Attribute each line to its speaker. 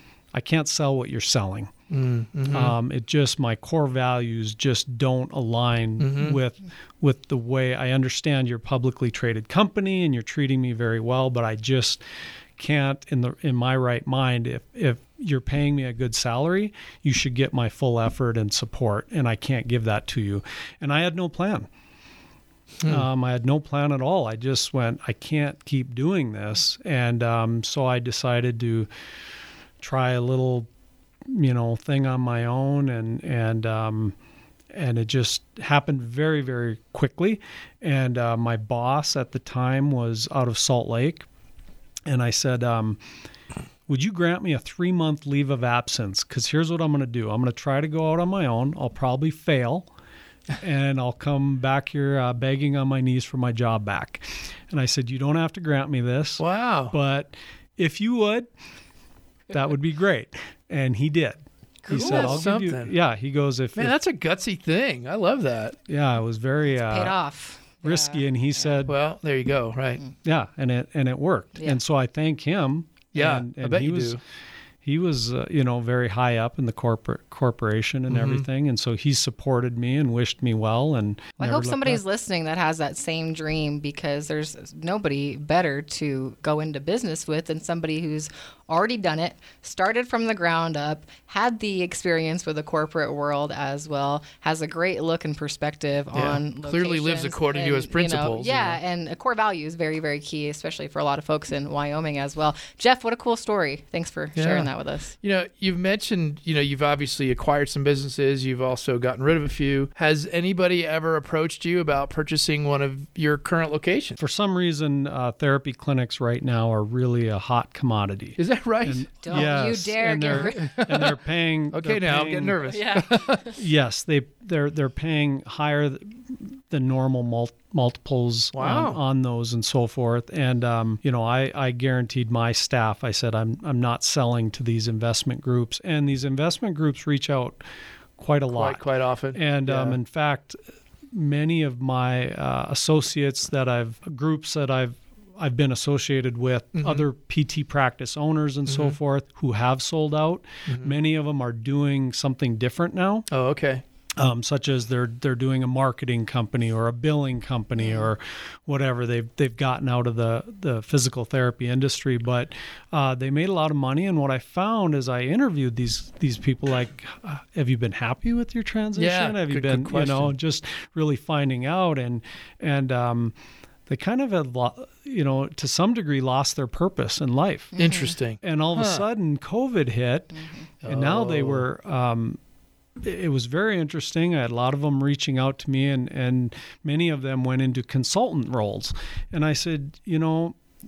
Speaker 1: I can't sell what you're selling um, it just my core values just don't align with with the way I understand you're publicly traded company and you're treating me very well, but I just can't in the in my right mind if if you're paying me a good salary, you should get my full effort and support, and I can't give that to you. And I had no plan. Um, I had no plan at all. I just went, I can't keep doing this, and um, so I decided to try a little you know thing on my own and and um and it just happened very very quickly. And uh, my boss at the time was out of salt lake. And i said um would you grant me a three month leave of absence? Because here's what i'm going to do. I'm going to try to go out on my own. I'll probably fail and I'll come back here uh, begging on my knees for my job back. And I said, You don't have to grant me this,
Speaker 2: Wow.
Speaker 1: but if you would, that would be great. And he did. He said,
Speaker 2: Cool.
Speaker 1: "I'll give you."
Speaker 2: Something.
Speaker 1: Yeah, he goes, "If,
Speaker 2: Man,
Speaker 1: if-
Speaker 2: that's a gutsy thing. I love that.
Speaker 1: yeah, it was very
Speaker 3: Paid
Speaker 1: uh,
Speaker 3: off.
Speaker 1: risky." And he said,
Speaker 2: Well, there you go. Right.
Speaker 1: "Yeah," and it and it worked.
Speaker 3: Yeah.
Speaker 1: And so I thank him.
Speaker 2: Yeah,
Speaker 1: and,
Speaker 2: I bet
Speaker 1: he
Speaker 2: you
Speaker 1: was,
Speaker 2: do.
Speaker 1: He was, uh, you know, very high up in the corporate corporation and
Speaker 2: Mm-hmm.
Speaker 1: everything, and so he supported me and wished me well. And
Speaker 3: I hope somebody's
Speaker 1: back.
Speaker 3: listening that has that same dream because there's nobody better to go into business with than somebody who's already done it, started from the ground up, had the experience with the corporate world as well, has a great look and perspective
Speaker 2: Yeah.
Speaker 3: on
Speaker 2: Clearly lives
Speaker 3: locations
Speaker 2: according to
Speaker 3: and,
Speaker 2: his
Speaker 3: you know,
Speaker 2: principles, you
Speaker 3: yeah,
Speaker 2: know.
Speaker 3: and a core value is very, very key, especially for a lot of folks in Wyoming as well. Jeff, what a cool story. Thanks for
Speaker 2: Yeah.
Speaker 3: sharing that with us.
Speaker 2: You know, you've mentioned, you know, you've obviously acquired some businesses. You've also gotten rid of a few. Has anybody ever approached you about purchasing one of your current locations?
Speaker 1: For some reason, uh, therapy clinics right now are really a hot commodity.
Speaker 2: Is that right?
Speaker 3: Don't you dare
Speaker 1: and
Speaker 3: get
Speaker 1: they're,
Speaker 3: rid-
Speaker 1: and they're paying.
Speaker 2: okay,
Speaker 1: they're
Speaker 2: now I'm getting nervous.
Speaker 3: Yeah.
Speaker 1: Yes, they they're they're paying higher th- than normal mul- multiples
Speaker 2: Wow.
Speaker 1: on, on those and so forth. And um, you know, I I guaranteed my staff. I said I'm I'm not selling to these investment groups, and these investment groups reach out quite a lot.
Speaker 2: Quite, quite often.
Speaker 1: And um, in fact, many of my uh, associates that I've groups that I've I've been associated with
Speaker 2: Mm-hmm.
Speaker 1: other PT practice owners and so forth who have sold out.
Speaker 2: Mm-hmm.
Speaker 1: Many of them are doing something different now,
Speaker 2: oh, okay.
Speaker 1: um, such as they're they're doing a marketing company or a billing company or whatever. They've they've gotten out of the the physical therapy industry, but uh, they made a lot of money. And what I found as I interviewed these these people, like, uh, have you been happy with your transition?
Speaker 2: Yeah,
Speaker 1: have you
Speaker 2: good-
Speaker 1: been,
Speaker 2: good
Speaker 1: you know, just really finding out and and um, they kind of had, lo- you know, to some degree, lost their purpose in life.
Speaker 2: Interesting.
Speaker 1: And all of a sudden, COVID hit, and now they
Speaker 2: Oh.
Speaker 1: were. Um, it it was very interesting. I had a lot of them reaching out to me, and and many of them went into consultant roles. And I said, you know,